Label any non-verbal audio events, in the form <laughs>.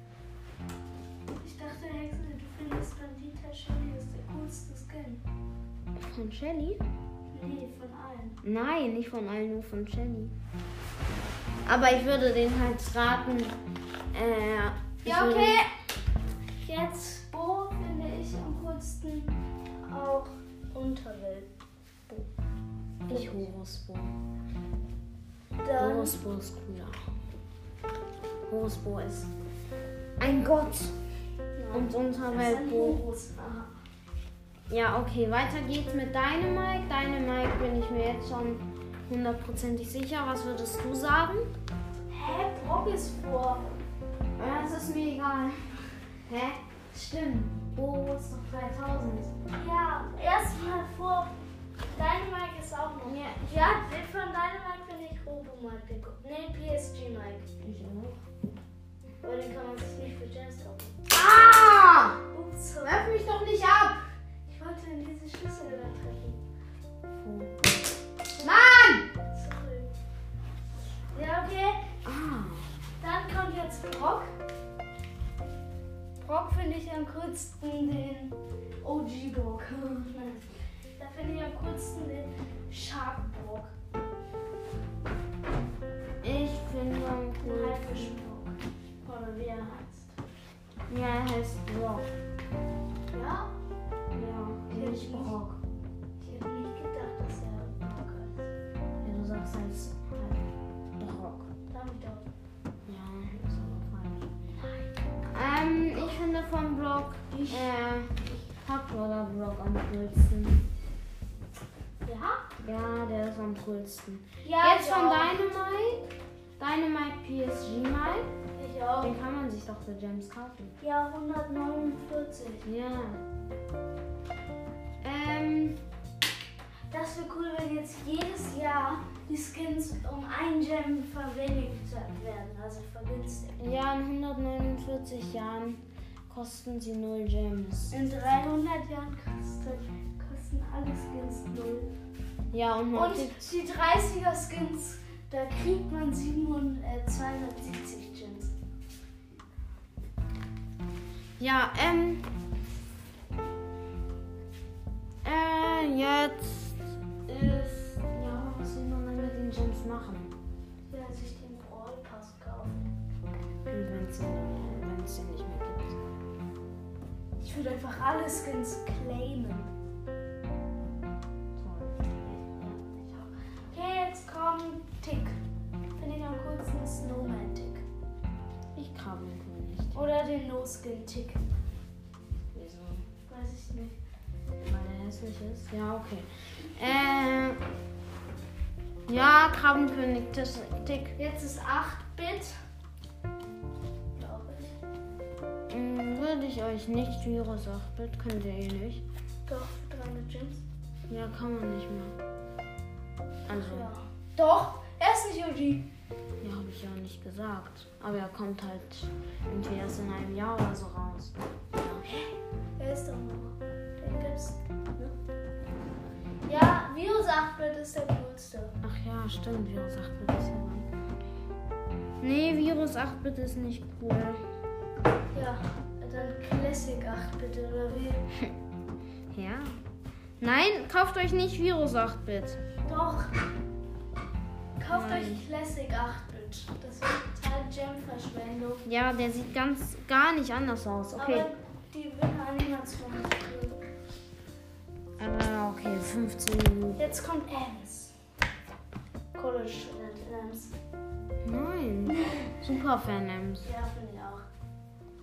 Ich dachte, Hexe, du findest Bandita Shelly ist der coolste Skin. Von Shelly? Nee, von allen. Nein, nicht von allen, nur von Shelly. Aber ich würde den halt raten. Äh, ich Ja, würde- okay. Jetzt Bo finde ich am coolsten auch Unterwelt. Ich Horusbo. Dann Horusbo ist cooler. Horusbo ist ein Gott. Und Das ist ein Unterweltbo. Horus. Aha. Ja, okay, weiter geht's mit deinem Mike. Deinem Mike bin ich mir jetzt schon hundertprozentig sicher. Was würdest du sagen? Hä, Brock ist vor. Ja, es ist mir egal. Hä? Stimmt. Bo ist doch 3000. Ja, erstmal vor. Dynamite ist auch noch. Ja, Ja, den von Dynamite finde ich Robo-Mike. Nee, PSG-Mike. ich auch. Aber den kann man sich nicht für Gems kaufen. Ah! Ups, Werf mich doch nicht ab! ich wollte in diese Schlüssel da treffen. Mann! Sorry. Ja, okay. Ah. Dann kommt jetzt Brock. Brock finde ich am coolsten den OG Brock. <laughs> Nein. da finde ich am coolsten den Shark Brock. Ich finde am Den coolsten. Haifisch-Brock. Oder wie er heißt. Ja, er heißt Brock. Ja, Ja, nicht Brock. ich hätte nicht gedacht, dass er Brock heißt. Ja, du sagst jetzt halt Brock. Damit auch. Ja, ist aber falsch. Ähm, ich finde vom Brock äh, Hotbrother Brock am coolsten. Ja? Ja, der ist am coolsten. Ja, Jetzt ich von auch. Dynamite. Dynamite PSG Mike. Ich auch. Den kann man sich doch für Gems kaufen. Ja, 149. Ja. Ähm, Das wäre cool, wenn jetzt jedes Jahr die Skins um ein Gem verwendet werden. Also vergünstigt. ja, in 149 Jahren kosten sie 0 Gems. In 300 Jahren kostet, kosten alle Skins null. Ja, und man Und kriegt, die 30er Skins, da kriegt man 700, äh, 270 Gems. Ja, ähm. Äh, jetzt ist. Ja, was will man dann mit den Gems machen? Ja, sich den Brawl Pass kaufen. Wenn es den nicht mehr gibt. Ich würde einfach alle Skins claimen. Toll. Okay, jetzt kommt Tick. Finde ich am coolsten Snowman Tick. Ich grabe den Pool nicht. Oder den No-Skin Tick. Wieso? Weiß ich nicht. Weil er hässlich ist? Ja, okay. Äh. Ja, Krabbenkönig Tis- Tick. Jetzt ist 8-Bit. Glaube ich. Mm, Würde ich euch nicht Virus Bild könnt ihr eh nicht. Doch, für 300 Gems. Ja, kann man nicht mehr. Also. Ja. Doch, er ist nicht OG. Ja, habe ich ja nicht gesagt. Aber er kommt halt irgendwie erst in einem Jahr oder so raus. Er ist doch noch. Den gibt's. Ne? Ja, Virus 8-Bit ist der coolste. Ach ja, stimmt, Virus 8-Bit ist ja lang. Nee, Virus 8-Bit ist nicht cool. Ja, dann Classic 8-Bit oder wie? Ja. Nein, kauft euch nicht Virus 8-Bit. Doch. Kauft Nein. euch Classic 8-Bit. Das wird total Gem-Verschwendung. Ja, der sieht ganz gar nicht anders aus. Okay. Aber die Winner-Animation ist cool. Aber Ah, okay, 15 Minuten. Jetzt kommt Ems. College Student Ems. Nein. Superfan Ems. Ja, finde ich auch.